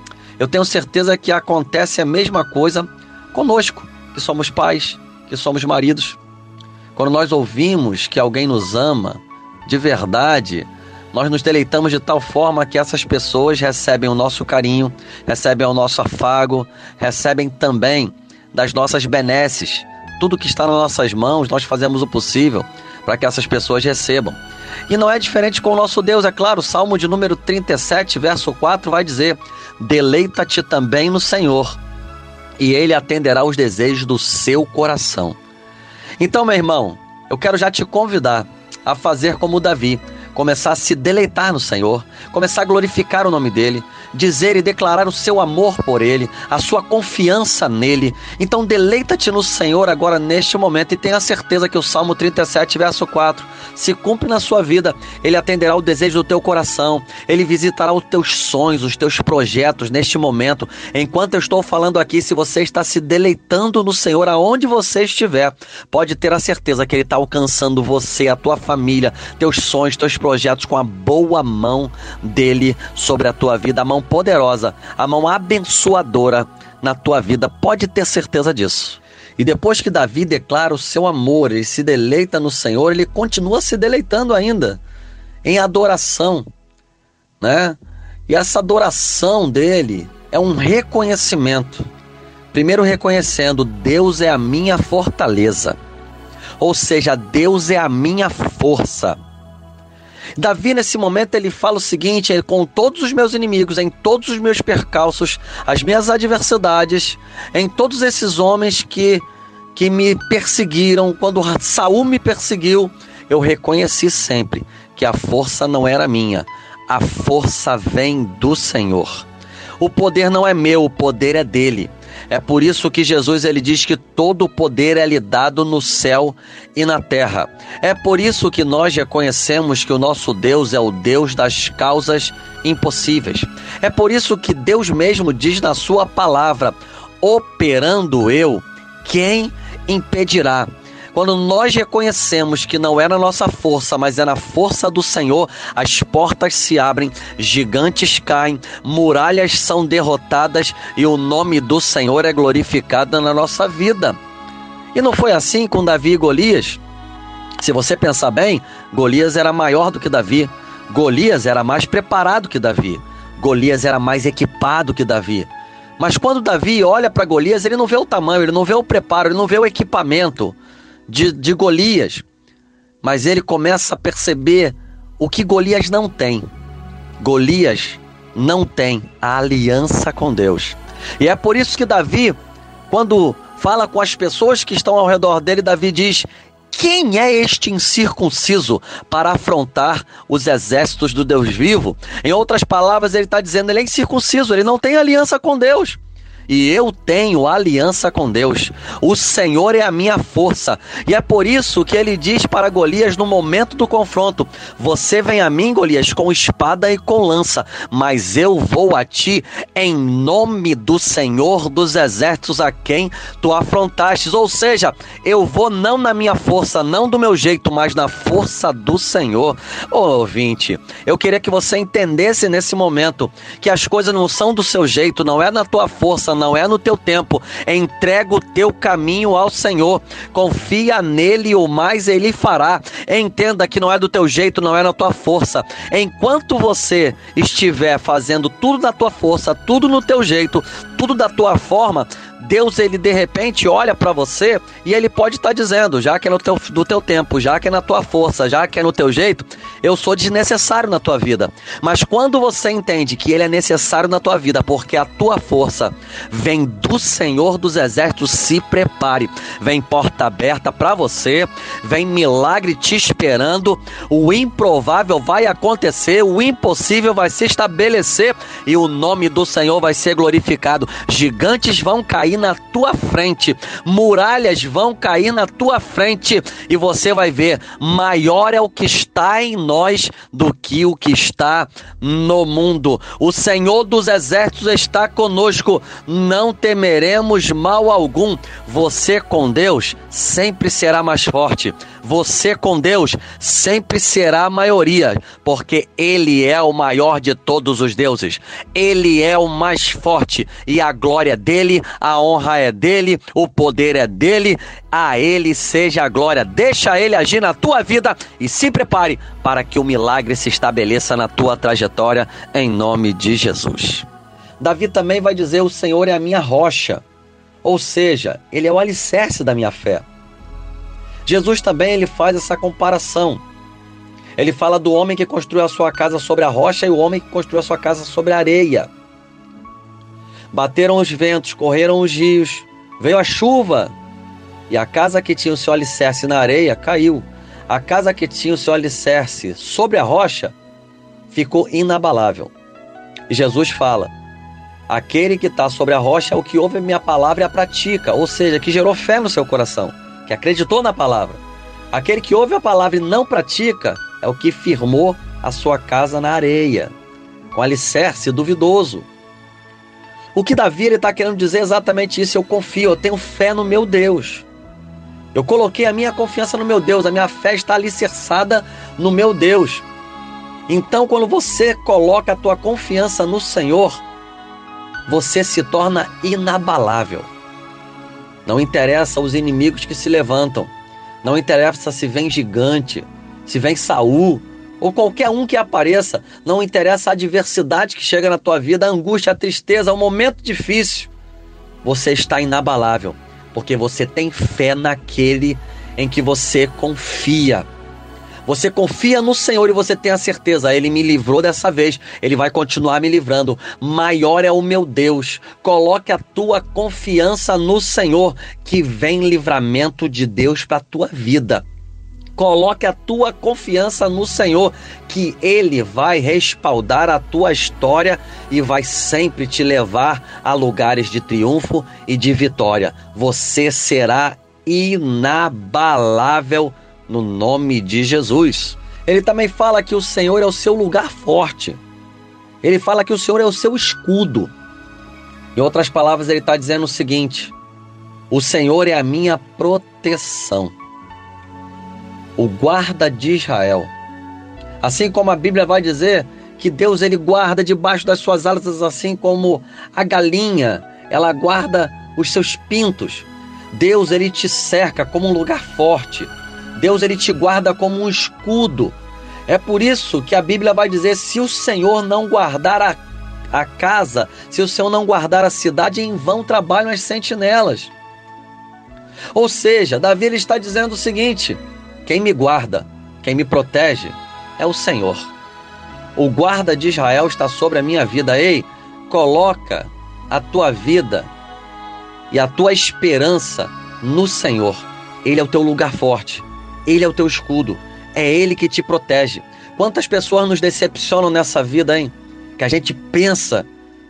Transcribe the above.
eu tenho certeza que acontece a mesma coisa conosco, que somos pais, que somos maridos. Quando nós ouvimos que alguém nos ama, de verdade, nós nos deleitamos de tal forma que essas pessoas recebem o nosso carinho, recebem o nosso afago, recebem também das nossas benesses. Tudo que está nas nossas mãos, nós fazemos o possível para que essas pessoas recebam. E não é diferente com o nosso Deus, é claro, o Salmo de número 37, verso 4 vai dizer: Deleita-te também no Senhor, e ele atenderá os desejos do seu coração. Então, meu irmão, eu quero já te convidar a fazer como Davi, começar a se deleitar no Senhor, começar a glorificar o nome dele, dizer e declarar o seu amor por ele, a sua confiança nele. Então deleita-te no Senhor agora neste momento e tenha certeza que o Salmo 37, verso 4, se cumpre na sua vida. Ele atenderá o desejo do teu coração, ele visitará os teus sonhos, os teus projetos neste momento. Enquanto eu estou falando aqui, se você está se deleitando no Senhor aonde você estiver, pode ter a certeza que ele está alcançando você, a tua família, teus sonhos, teus projetos com a boa mão dele sobre a tua vida, a mão poderosa, a mão abençoadora na tua vida. Pode ter certeza disso. E depois que Davi declara o seu amor, ele se deleita no Senhor, ele continua se deleitando ainda em adoração, né? E essa adoração dele é um reconhecimento. Primeiro reconhecendo, Deus é a minha fortaleza. Ou seja, Deus é a minha força. Davi, nesse momento, ele fala o seguinte: com todos os meus inimigos, em todos os meus percalços, as minhas adversidades, em todos esses homens que, que me perseguiram, quando Saul me perseguiu, eu reconheci sempre que a força não era minha, a força vem do Senhor. O poder não é meu, o poder é dele. É por isso que Jesus ele diz que todo o poder é lhe dado no céu e na terra. É por isso que nós reconhecemos que o nosso Deus é o Deus das causas impossíveis. É por isso que Deus mesmo diz na sua palavra: operando eu, quem impedirá? Quando nós reconhecemos que não é na nossa força, mas é na força do Senhor, as portas se abrem, gigantes caem, muralhas são derrotadas e o nome do Senhor é glorificado na nossa vida. E não foi assim com Davi e Golias? Se você pensar bem, Golias era maior do que Davi. Golias era mais preparado que Davi. Golias era mais equipado que Davi. Mas quando Davi olha para Golias, ele não vê o tamanho, ele não vê o preparo, ele não vê o equipamento de, de Golias, mas ele começa a perceber o que Golias não tem. Golias não tem a aliança com Deus. E é por isso que Davi, quando fala com as pessoas que estão ao redor dele, Davi diz: quem é este incircunciso para afrontar os exércitos do Deus vivo? Em outras palavras, ele está dizendo: ele é incircunciso, ele não tem aliança com Deus e eu tenho aliança com Deus. O Senhor é a minha força. E é por isso que ele diz para Golias no momento do confronto: Você vem a mim, Golias, com espada e com lança, mas eu vou a ti em nome do Senhor dos exércitos a quem tu afrontastes. Ou seja, eu vou não na minha força, não do meu jeito, mas na força do Senhor. Ô ouvinte, eu queria que você entendesse nesse momento que as coisas não são do seu jeito, não é na tua força, não é no teu tempo. Entrega o teu caminho ao Senhor. Confia nele, o mais ele fará. Entenda que não é do teu jeito, não é na tua força. Enquanto você estiver fazendo tudo na tua força, tudo no teu jeito, tudo da tua forma, Deus ele de repente olha para você e ele pode estar tá dizendo, já que é no teu, do teu tempo, já que é na tua força, já que é no teu jeito, eu sou desnecessário na tua vida. Mas quando você entende que ele é necessário na tua vida, porque a tua força vem do Senhor dos Exércitos, se prepare. Vem porta aberta para você, vem milagre te esperando, o improvável vai acontecer, o impossível vai se estabelecer e o nome do Senhor vai ser glorificado. Gigantes vão cair cair na tua frente, muralhas vão cair na tua frente e você vai ver: maior é o que está em nós do que o que está no mundo. O Senhor dos Exércitos está conosco, não temeremos mal algum. Você com Deus sempre será mais forte. Você com Deus sempre será a maioria, porque Ele é o maior de todos os deuses. Ele é o mais forte e a glória dele, a honra é dele, o poder é dele. A Ele seja a glória. Deixa Ele agir na tua vida e se prepare para que o milagre se estabeleça na tua trajetória, em nome de Jesus. Davi também vai dizer: O Senhor é a minha rocha, ou seja, Ele é o alicerce da minha fé. Jesus também ele faz essa comparação. Ele fala do homem que construiu a sua casa sobre a rocha e o homem que construiu a sua casa sobre a areia. Bateram os ventos, correram os rios, veio a chuva e a casa que tinha o seu alicerce na areia caiu. A casa que tinha o seu alicerce sobre a rocha ficou inabalável. Jesus fala: aquele que está sobre a rocha é o que ouve minha palavra e a pratica, ou seja, que gerou fé no seu coração que acreditou na palavra. Aquele que ouve a palavra e não pratica é o que firmou a sua casa na areia, com alicerce duvidoso. O que Davi está querendo dizer é exatamente isso. Eu confio, eu tenho fé no meu Deus. Eu coloquei a minha confiança no meu Deus, a minha fé está alicerçada no meu Deus. Então, quando você coloca a tua confiança no Senhor, você se torna inabalável. Não interessa os inimigos que se levantam. Não interessa se vem gigante, se vem Saul ou qualquer um que apareça. Não interessa a adversidade que chega na tua vida, a angústia, a tristeza, o momento difícil. Você está inabalável, porque você tem fé naquele em que você confia. Você confia no Senhor e você tem a certeza, Ele me livrou dessa vez, Ele vai continuar me livrando. Maior é o meu Deus. Coloque a tua confiança no Senhor, que vem livramento de Deus para a tua vida. Coloque a tua confiança no Senhor, que Ele vai respaldar a tua história e vai sempre te levar a lugares de triunfo e de vitória. Você será inabalável no nome de Jesus. Ele também fala que o Senhor é o seu lugar forte. Ele fala que o Senhor é o seu escudo. Em outras palavras, ele está dizendo o seguinte: o Senhor é a minha proteção, o guarda de Israel. Assim como a Bíblia vai dizer que Deus ele guarda debaixo das suas asas, assim como a galinha, ela guarda os seus pintos. Deus ele te cerca como um lugar forte. Deus ele te guarda como um escudo. É por isso que a Bíblia vai dizer: se o Senhor não guardar a, a casa, se o Senhor não guardar a cidade, em vão trabalham as sentinelas. Ou seja, Davi ele está dizendo o seguinte: quem me guarda, quem me protege é o Senhor. O guarda de Israel está sobre a minha vida. Ei, coloca a tua vida e a tua esperança no Senhor. Ele é o teu lugar forte. Ele é o teu escudo. É Ele que te protege. Quantas pessoas nos decepcionam nessa vida, hein? Que a gente pensa